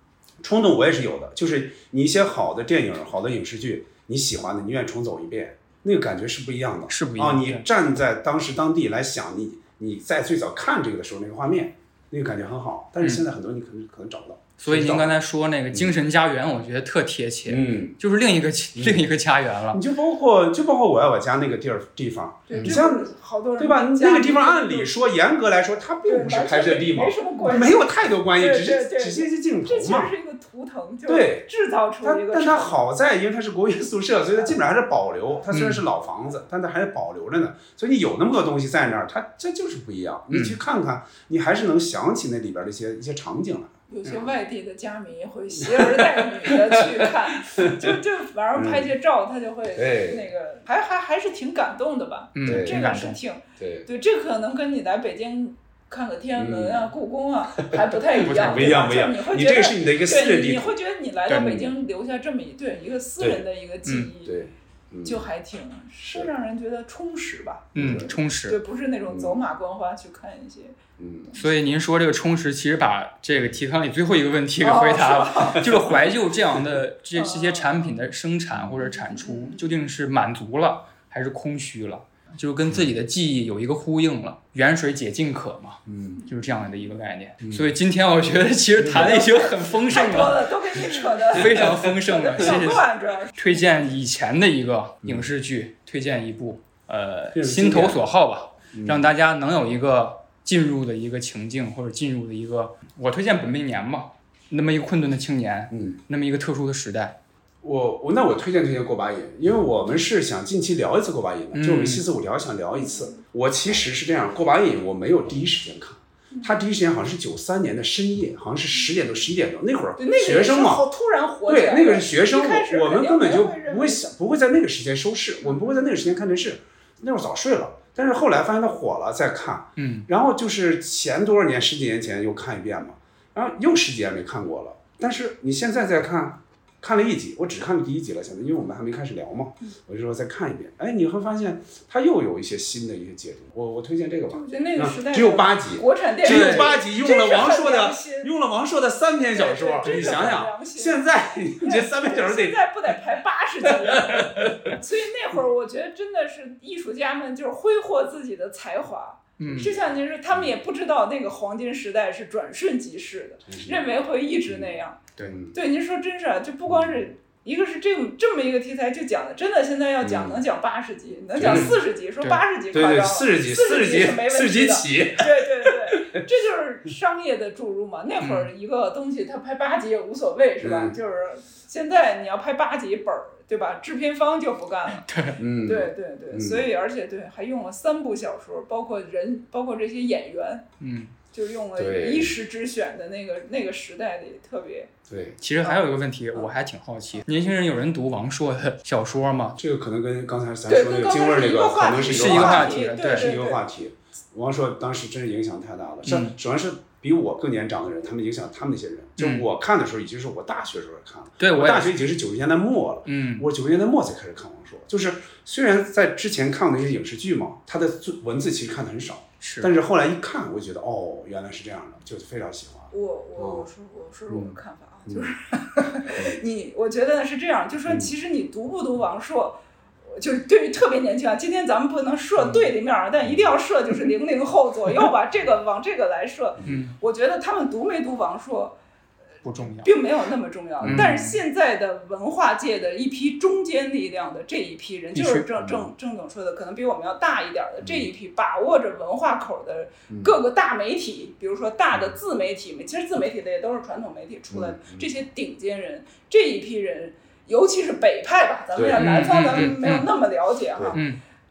冲动，我也是有的，就是你一些好的电影、好的影视剧，你喜欢的，你愿意重走一遍，那个感觉是不一样的，是不一啊样。你站在当时当地来想你，你在最早看这个的时候那个画面，那个感觉很好，但是嗯现在很多你可能、可能找不到。所以您刚才说那个精神家园，我觉得特贴切，嗯，就是另一个另一个家园了你。就包括就包括我爱我家那个地儿地方，对，你这像不是好多人对吧？家那个地方里按理说，严格来说，它并不是拍摄地嘛没什么关，系，没有太多关系，对只是对对只是一些镜头这其嘛实。是一个图腾，就是对，制造出它一个。但它，好在，因为它是国营宿舍，所以它基本上还是保留。它虽然是老房子，但它还是保留着呢。所以你有那么多东西在那儿，它这就是不一样。你去看看，你还是能想起那里边的一些一些场景来。有些外地的家迷会携儿带女的 去看，就就反而拍些照，他就会嗯对那个，还还还是挺感动的吧？嗯这挺个感是动挺对对，这可能跟你来北京看个天安门啊、故宫啊还 不太一样，嗯不一样对不一样吧就会你觉这得个是你的一个私人对你地你图会觉得你来到对北京留下这么一对一个私对人的一个记忆，对，嗯就还挺是让人觉得充实吧？嗯，充实。对，不是嗯那种走马观花去看一些。所以您说这个充实，其实把这个提纲里最后一个问题给回答了， 就是怀旧这样的这这些产品的生产或者产出，究竟是满足了还是空虚了？就是跟自己的记忆有一个呼应了，远水解近渴嘛，嗯，就是这样的一个概念。所以今天我觉得其实谈的已经很丰盛太多了，了，都给你扯的非常丰 盛了，谢谢很。乱，主要是。推荐以前的一个影视剧，推荐一部，嗯这是呃，心经头典所好吧，嗯让大家能有一个进入的一个情境或者进入的一个，我推荐本命年吧，那么一个困顿的青年，嗯，那么一个特殊的时代，我我那我推荐推荐过把瘾，因为我们是想近期聊一次过把瘾的，嗯就我们西四五聊想聊一次。我其实是这样，过把瘾我没有第一时间看，嗯他第一时间好像是九三年的深夜，好像是十点多十一点多那会儿对，那个学生嘛，好突然火起对来，那个是学生一开，始我们根肯定本就不会认不为会想，不会在那个时间收视，我们不会在那个时间看电视，那会儿早睡了。但是后来发现它火了再看，嗯，然后就是前多少年，十几年前又看一遍嘛，然后又十几年没看过了。但是你现在再看，看了一集，我只看了第一集了，现在因为我们还没开始聊嘛，嗯我就说再看一遍。哎，你会发现它又有一些新的一些解读。我我推荐这个吧，我觉得那个时代嗯只有八集，国产电影只有八集，用真了是王很朔的良心用了王朔的三篇小说，对对你真是想很想良，心 现在你这三篇小说得现在不得排八十 集了，所以那会儿我觉得真的是艺术家们就是挥霍自己的才华。嗯就像您说，他们也不知道那个黄金时代是转瞬即逝的，认为会一直那样。对，对，您说真是啊，就不光是一个是这种这么一个题材，就讲的真的现在要讲能讲八十集，能讲四十集，说嗯对八十集对夸张对了， 40集四40集是没问题的， 40集起对对对，这就是商业的注入嘛。那会儿一个东西它拍八集也无所谓是吧？嗯就是现在你要拍八集本儿，对吧？制片方就不干了。嗯对对对，所以而且对还用了三部小说，包括人，包括这些演员，嗯，就用了对一时之选的那个那个时代里特别。对，其实还有一个问题，我还挺好奇，年轻人有人读王朔的小说吗？这个可能跟刚才咱对说那跟个刚京才味儿是那一个个，话可能是题一是一个个话题题，对是一个对话题。王朔当时真是影响太大了，嗯像主要是比我更年长的人，他们影响他们那些人。就嗯我看的时候，已经是我大学时候看了，对我我也大是学已经是九十年代末了，嗯，我九十年代末才开始看王朔。就是虽然在之前看过那些影视剧嘛，他的字文字其实看的很少，是但是后来一看，我就觉得哦，原来是这样的，就非常喜欢。我我我说我说说我的看法啊，嗯就是 你，我觉得是这样，就说其实你读不读王朔，就是对于特别年轻啊，今天咱们不能嗯设对立面儿，啊但一定要设就是零零后左右吧，这个往这个来设。嗯，我觉得他们读没读王朔不重要，并没有那么重要，嗯但是现在的文化界的一批中坚力量的这一批人，必就须是嗯郑郑郑总说的，可能比我们要大一点的这一批，把握着文化口的嗯各个大媒体，比如说大的自媒体，其实自媒体的也都是传统媒体出来的嗯这些顶尖人，这一批人，尤其是北派吧，咱们对要南方嗯咱们嗯没有那么了解哈，嗯，